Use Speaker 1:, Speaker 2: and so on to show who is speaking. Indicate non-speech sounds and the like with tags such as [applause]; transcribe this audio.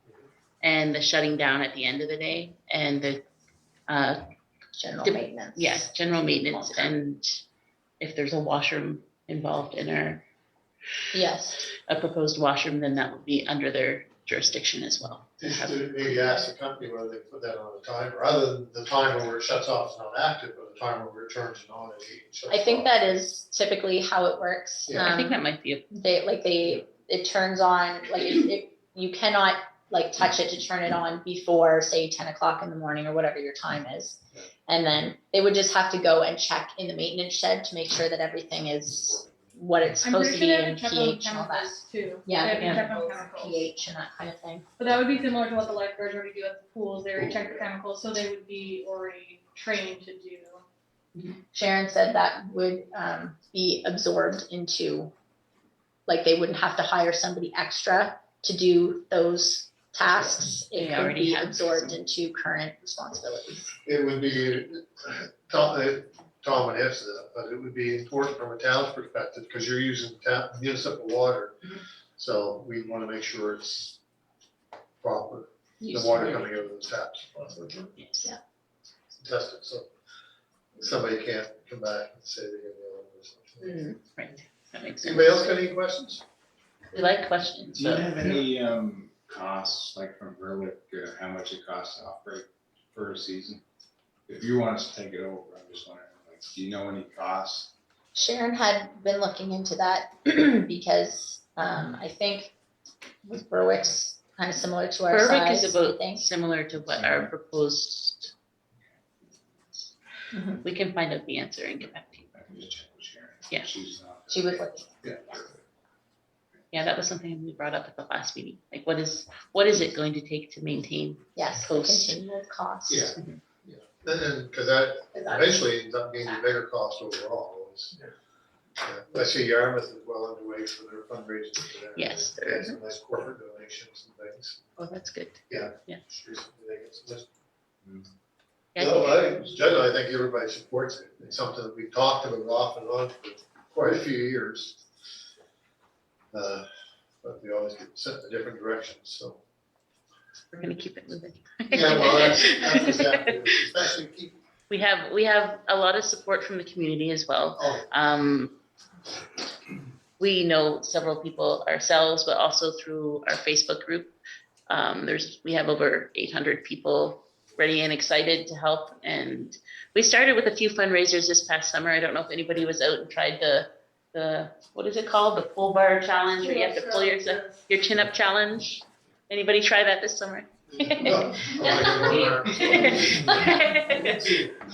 Speaker 1: and the shutting down at the end of the day and the, uh,
Speaker 2: general
Speaker 1: Dep-
Speaker 2: maintenance.
Speaker 1: yeah, general maintenance and if there's a washroom involved in our,
Speaker 2: Yes,
Speaker 1: a proposed washroom, then that would be under their jurisdiction as well.
Speaker 3: Just to maybe ask the company whether they put that on a timer, rather than the timer where it shuts off is not active, but the timer where it turns it on and it shuts off.
Speaker 2: I think that is typically how it works.
Speaker 3: Yeah.
Speaker 1: I think
Speaker 2: Um,
Speaker 1: that might be, a
Speaker 2: they, like, they, it turns on, like, it, it- you cannot, like, touch it to turn it on before, say, ten o'clock in the morning or whatever your time is.
Speaker 3: Yeah.
Speaker 2: And then they would just have to go and check in the maintenance shed to make sure that everything is what it's
Speaker 4: I'm
Speaker 2: supposed to
Speaker 4: pretty sure
Speaker 2: be
Speaker 4: they have
Speaker 2: and
Speaker 4: to check
Speaker 2: pH
Speaker 4: on
Speaker 2: and all that.
Speaker 4: chemicals too.
Speaker 2: Yeah,
Speaker 4: They have
Speaker 1: yeah.
Speaker 4: to check on chemicals.
Speaker 2: pH and that kind of thing.
Speaker 4: But that would be similar to what the lifeguards already do at the pools, they already check the chemicals, so they would be already trained to do.
Speaker 2: Sharon said that would um be absorbed into, like, they wouldn't have to hire somebody extra to do those tasks.
Speaker 1: They
Speaker 2: It could
Speaker 1: already
Speaker 2: be
Speaker 1: have
Speaker 2: absorbed into current responsibilities.
Speaker 3: It would be, Tom, uh, Tom would answer that, but it would be important from a town's perspective, because you're using town, municipal water.
Speaker 2: Mm-hmm.
Speaker 3: So we want to make sure it's proper, the water coming out of those taps.
Speaker 1: yes.
Speaker 3: Test it, so somebody can't come back and say they're gonna. be able to do something.
Speaker 1: Mm-hmm.
Speaker 2: Mm-hmm.
Speaker 1: Right, that makes sense.
Speaker 3: Anybody else got any questions?
Speaker 1: We like questions,
Speaker 5: Do you
Speaker 1: so
Speaker 5: have any um costs, like from Verlick, uh, how much it costs to operate for a season? If you want us to take it over, I'm just wondering, like, do you know any costs?
Speaker 2: Sharon had been looking into that [clears throat] because um I think with Berwick's kind of similar to our
Speaker 1: Berwick is
Speaker 2: size, I
Speaker 1: about
Speaker 2: think.
Speaker 1: similar to what our proposed.
Speaker 2: Mhm.
Speaker 1: We can find out the answer and get back to you.
Speaker 5: I can just check with Sharon.
Speaker 1: Yeah.
Speaker 5: She's not.
Speaker 2: She was looking,
Speaker 5: Yeah.
Speaker 1: Yeah, that was something we brought up at the last meeting. Like, what is, what is it going to take to maintain?
Speaker 2: yes,
Speaker 1: Cost.
Speaker 2: continual cost.
Speaker 3: Yeah. And then, because that
Speaker 2: Is that-
Speaker 3: eventually ends up being a bigger cost overall. is- Yeah. I see Yarmouth is well underway for their fundraising for that.
Speaker 1: Yes,
Speaker 3: They had some nice corporate donations and things.
Speaker 1: Oh, that's good.
Speaker 3: Recently, they got some nice-
Speaker 1: Yeah,
Speaker 3: No,
Speaker 1: I
Speaker 3: I, think it's generally, I think everybody supports it. It's something that we've talked about off and on for quite a few years. Uh, But we always get sent in different directions, so.
Speaker 1: think We're gonna keep it moving.
Speaker 3: [laughs] Yeah, well, that's,
Speaker 1: [laughs]
Speaker 3: that's exactly, especially keep,
Speaker 1: We have, we have a lot of support from the community as well.
Speaker 3: oh,
Speaker 1: Um, we know several people ourselves, but also through our Facebook group. Um, there's, we have over eight hundred people ready and excited to help. And we started with a few fundraisers this past summer. I don't know if anybody was out and tried the, the, what is it called? The pull bar challenge where you have to pull yourself, your chin up challenge. Anybody try that this summer? [laughs]
Speaker 2: [laughs]
Speaker 3: no, no, I don't